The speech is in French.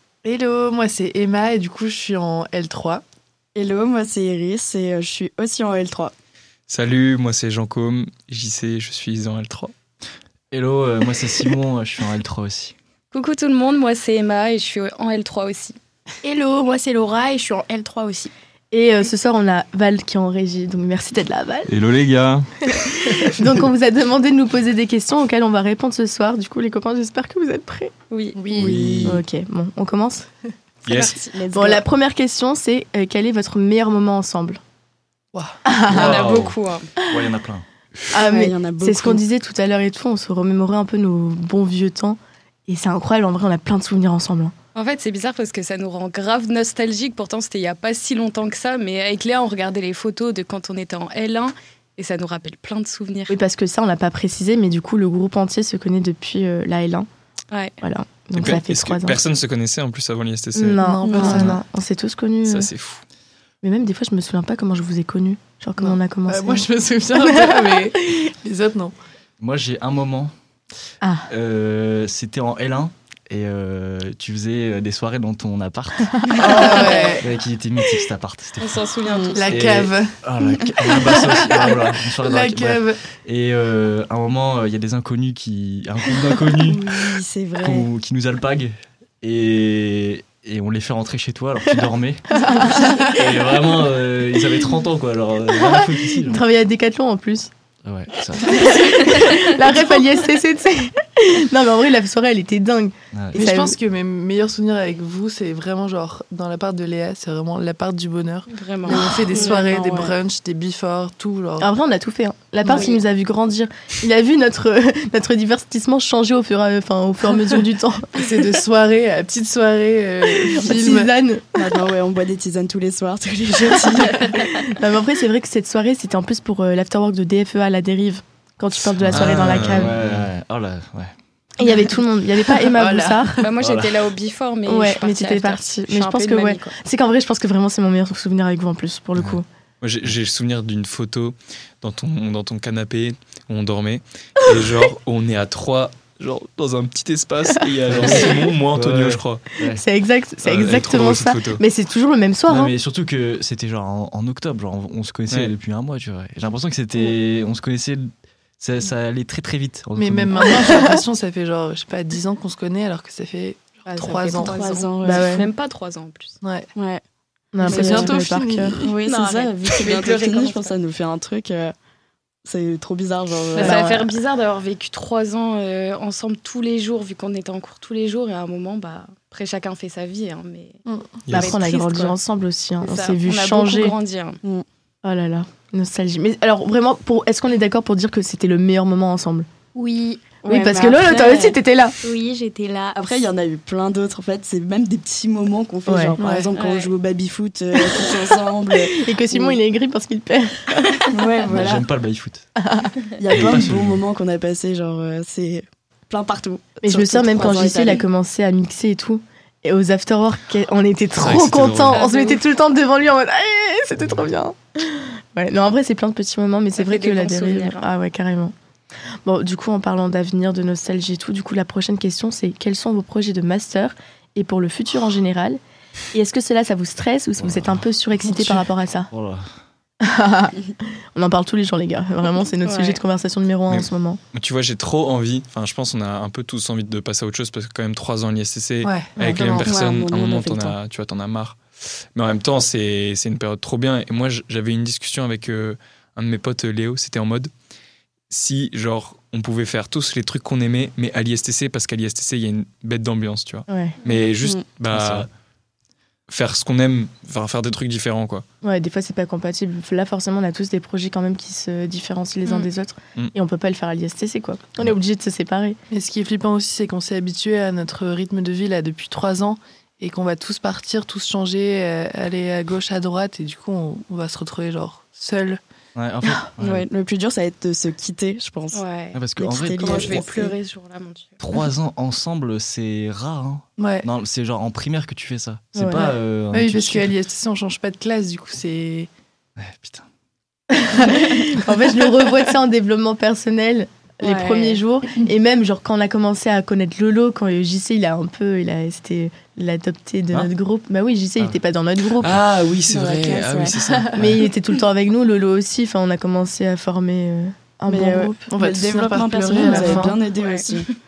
Hello, moi c'est Emma et du coup je suis en L3. Hello, moi c'est Iris et euh, je suis aussi en L3. Salut, moi c'est Jean Côme, JC, je suis en L3. Hello, euh, moi c'est Simon, euh, je suis en L3 aussi. Coucou tout le monde, moi c'est Emma et je suis en L3 aussi. Hello, moi c'est Laura et je suis en L3 aussi. Et euh, ce soir, on a Val qui est en régie. Donc, merci d'être là, Val. Hello les gars Donc, on vous a demandé de nous poser des questions auxquelles on va répondre ce soir. Du coup, les copains, j'espère que vous êtes prêts. Oui. Oui. Ok, bon, on commence Yes Bon, la première question, c'est euh, quel est votre meilleur moment ensemble Il y en a Wow. beaucoup. hein. Ouais, il y en a plein. Ah, Ouais, mais il y en a beaucoup. C'est ce qu'on disait tout à l'heure et tout, on se remémorait un peu nos bons vieux temps. Et c'est incroyable, en vrai, on a plein de souvenirs ensemble. hein. En fait, c'est bizarre parce que ça nous rend grave nostalgique. Pourtant, c'était il y a pas si longtemps que ça, mais avec Léa, on regardait les photos de quand on était en L1 et ça nous rappelle plein de souvenirs. Oui, parce que ça, on l'a pas précisé, mais du coup, le groupe entier se connaît depuis euh, la L1. Ouais. Voilà. Et Donc puis, ça fait est-ce que trois ans. Personne se connaissait en plus avant l'ISTC. Non, non, non, personne. non, on s'est tous connus. euh. Ça c'est fou. Mais même des fois, je me souviens pas comment je vous ai connus. Genre comment Non. on a commencé. Euh, moi je me souviens un peu, mais les autres non. Moi j'ai un moment, Ah. Euh, c'était en L1 et euh, tu faisais euh, des soirées dans ton appart. Ah, Ouais, qui était mythique cet appart. C'était On s'en souvient Mm. tous. La Et- cave. Ah, la ca- la basse aussi. Ah, voilà, une soirée dans La ca- bref. cave. Et euh, à un moment, euh, il y a des inconnus qui. Un groupe d'inconnus Oui, c'est vrai. qu'on- qui nous alpaguent et, et on les fait rentrer chez toi alors que tu dormais. et vraiment, euh, ils avaient 30 ans quoi, alors euh, rien à foutre ici. genre. Travailler à Decathlon en plus. Ah Ouais, ça. La ref à l'ISTC, tu sais. Non, mais en vrai, la soirée, elle était dingue. ouais. Mais Ça- je pense que mes meilleurs souvenirs avec vous, c'est vraiment genre dans la part de Léa, c'est vraiment la part du bonheur. Vraiment. Là, on fait des soirées, Vraiment, des ouais. brunchs, des before, tout genre. En vrai, on a tout fait. hein. La part, Oui. il nous a vu grandir. Il a vu notre, notre divertissement changer au fur, et à, enfin, au fur et à mesure du temps. C'est de soirée à petite soirée, euh, film. Suzanne. Maintenant, ouais, on boit des tisanes tous les soirs, tous les jeudis. Non, mais après, c'est vrai que cette soirée, c'était en plus pour euh, l'afterwork de DFEA à la dérive. Quand tu parles de la soirée dans la Ah, Ouais, cave. ouais. Oh là, ouais. Et il y avait tout le monde. Il n'y avait pas Emma Voilà. Boussard. Bah, moi, Voilà. j'étais là au before, mais. Ouais, je suis mais partie t'étais after. partie. Je Mais suis je un pense peu que une mamie, ouais. quoi. C'est qu'en vrai, je pense que vraiment, c'est mon meilleur souvenir avec vous en plus, pour le coup. Moi, j'ai j'ai le souvenir d'une photo dans ton, dans ton canapé où on dormait. Et genre, on est à trois, genre dans un petit espace. Et il y a genre Simon, moi, Antonio, Ouais. je crois. C'est exact, c'est Ah, elle est trop exactement drôle, cette ça. photo. Mais c'est toujours le même soir. Non, hein. mais surtout que c'était genre en, en octobre, genre on, on se connaissait Ouais. depuis un mois, tu vois. Et J'ai l'impression que c'était. On se connaissait. Ça, ça allait très très vite. en Mais octobre. même maintenant, j'ai l'impression que ça fait genre, je sais pas, 10 ans qu'on se connaît alors que ça fait Ah, ça Trois fait ans. Trois ans, ouais. Bah ouais. Même pas trois ans en plus. Ouais. Ouais. On a Mais l'impression bientôt de jouer par fini. cœur. Oui, Non, c'est ça, arrête. vu que c'est Je vais bientôt pleurer fini, comme je pense que ça. ça nous fait un truc. euh, c'est trop bizarre, genre. Bah, euh, ça va ouais. faire bizarre d'avoir vécu trois ans euh, ensemble tous les jours, vu qu'on était en cours tous les jours. Et à un moment, bah, après, chacun fait sa vie. hein, mais Bah, Yes. après, on a triste, grandi quoi. ensemble aussi. hein. On ça, s'est vu on a changer. beaucoup grandi. hein. Oh là là, nostalgie. Mais alors, vraiment, pour... est-ce qu'on est d'accord pour dire que c'était le meilleur moment ensemble Oui. Oui, parce que Lolo, toi aussi, t'étais là. Oui, j'étais là. Après, il y en a eu plein d'autres, en fait. C'est même des petits moments qu'on fait, Ouais. genre, par Ouais. exemple, quand on Ouais. joue au baby-foot euh, tous ensemble. Et que Simon, Oui. il est aigri parce qu'il perd. ouais, Ouais, voilà. J'aime pas le bail foot. Il y a plein pas de celui-là. bons moments qu'on a passés, genre, euh, c'est plein partout. Mais je me Surtout souviens, même quand trois ans JC, il a étalés. commencé à mixer et tout. Et aux afterworks, on était vrai que trop c'était contents. drôle. On se Ah, de mettait ouf. tout le temps devant lui en mode Allez, c'était trop bien. Ouais, non, en vrai, c'est plein de petits moments, mais c'est Ça vrai fait que des la bons dérive. souvenirs, hein. Ah ouais, carrément. Bon, du coup, en parlant d'avenir, de nostalgie et tout, du coup, la prochaine question, c'est quels sont vos projets de master et pour le futur en général Et est-ce que cela, ça vous stresse ou vous êtes un peu surexcité Mon par Dieu. rapport à ça Oh là. On en parle tous les jours, les gars. Vraiment, c'est notre Ouais. sujet de conversation numéro un Mais- en ce moment. Tu vois, j'ai trop envie. Enfin, je pense qu'on a un peu tous envie de passer à autre chose parce que, quand même, trois ans à l'ISTC, Ouais. avec les mêmes vraiment. personnes, Ouais, à un on moment, a fait t'en le as, tu vois, t'en as marre. Mais en même temps, c'est c'est une période trop bien. Et moi, j- j'avais une discussion avec euh, un de mes potes, euh, Léo. C'était en mode si, genre, on pouvait faire tous les trucs qu'on aimait, mais à l'ISTC, parce qu'à l'ISTC, il y a une bête d'ambiance, tu vois. Ouais. Mais juste, Mm. Ouais, c'est bah, vrai. faire ce qu'on aime, enfin, faire des trucs différents, quoi. Ouais, des fois, c'est pas compatible. Là, forcément, on a tous des projets quand même qui se différencient les uns Mm. des autres. Mm. Et on peut pas le faire à l'ISTC, quoi. On est obligé de se séparer. Et ce qui est flippant aussi, c'est qu'on s'est habitué à notre rythme de vie là depuis trois ans et qu'on va tous partir, tous changer, euh, aller à gauche, à droite et du coup on, on va se retrouver genre seul Ouais, en fait, ouais. Ouais, le plus dur, ça va être de se quitter, je pense. Ouais. Ouais, parce que Mais en vrai, Ah, bah, quitter Comment trois, je vais Trois- pleurer ce jour-là, mon Dieu. trois ans ensemble, c'est rare. Hein. Ouais. Non, c'est genre en primaire que tu fais ça. C'est Ouais. pas. euh, un Oui, truc parce qu'à super- l'ISTC, on change pas de classe, du coup, c'est. Ouais, putain. En fait, je le revois tu sais, en développement personnel les Ouais. premiers jours et même genre quand on a commencé à connaître Lolo quand euh, JC il a un peu il a c'était l'adopté de Hein notre groupe bah oui JC il Ah. était pas dans notre groupe Ah oui, c'est Dans la vrai. classe, ah oui, ouais. c'est ça. mais il était tout le temps avec nous Lolo aussi enfin on a commencé à former euh, un Mais, bon euh, groupe On va le tous finir développement par pleurer personnel à nous la avait fin. bien aidé Ouais. aussi.